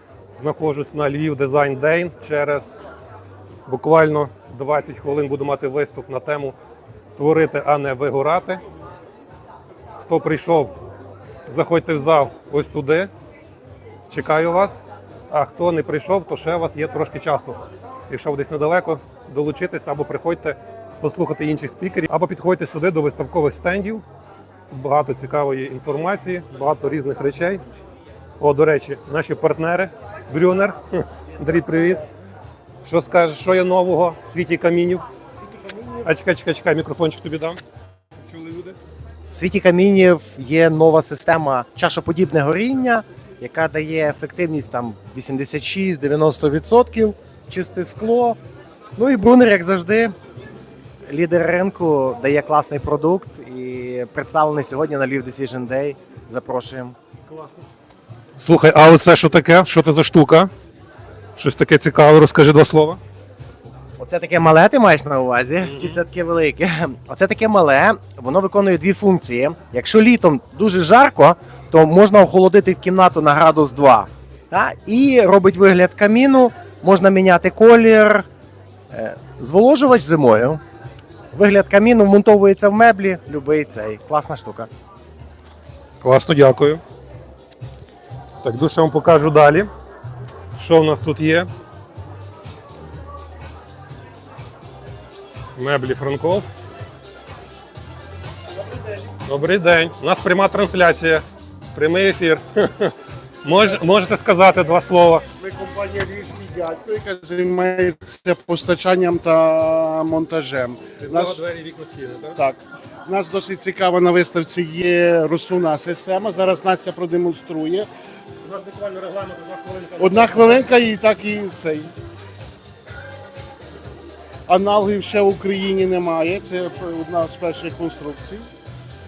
знаходжусь на Львів Design Day. Через буквально 20 хвилин буду мати виступ на тему творити, а не вигорати. Хто прийшов, заходьте в зал ось туди. Чекаю вас. А хто не прийшов, то ще у вас є трошки часу. Якщо ви десь недалеко, долучитись або приходьте послухати інших спікерів, або підходьте сюди до виставкових стендів. Багато цікавої інформації, багато різних речей. О, до речі, наші партнери Брюнер. Андрій, привіт. Що скажеш, що є нового в світі камінів? А чекай, чекай, чекай, мікрофончик тобі дам. Чули люди? В світі камінів є нова система чашоподібне горіння, яка дає ефективність там 86-90%, чисте скло. Ну і Брунер, як завжди, лідер ринку, дає класний продукт і представлений сьогодні на Live Decision Day. Запрошуємо. Слухай, а оце що таке? Що це за штука? Щось таке цікаве, розкажи два слова. Оце таке мале ти маєш на увазі, чи це таке велике? Оце таке мале, воно виконує дві функції. Якщо літом дуже жарко, то можна охолодити в кімнату на градус 2. Та? І робить вигляд каміну, можна міняти колір, Е, зволожувач зимою. Вигляд каміну вмонтовується в меблі, любий цей. Класна штука. Класно, дякую. Так, душе вам покажу далі. Що в нас тут є? Меблі Франков. Добрий день. У нас пряма трансляція. Прямий ефір. Мож, можете сказати два слова. Ми компанія Львівський дядько, яка займається постачанням та монтажем. Наш, двері вікна стіни, так? так, у нас досить цікава на виставці є розсувна система. Зараз Настя продемонструє. У нас буквально регламент одна хвилинка. Одна хвилинка і так і цей. Аналогів ще в Україні немає. Це одна з перших конструкцій.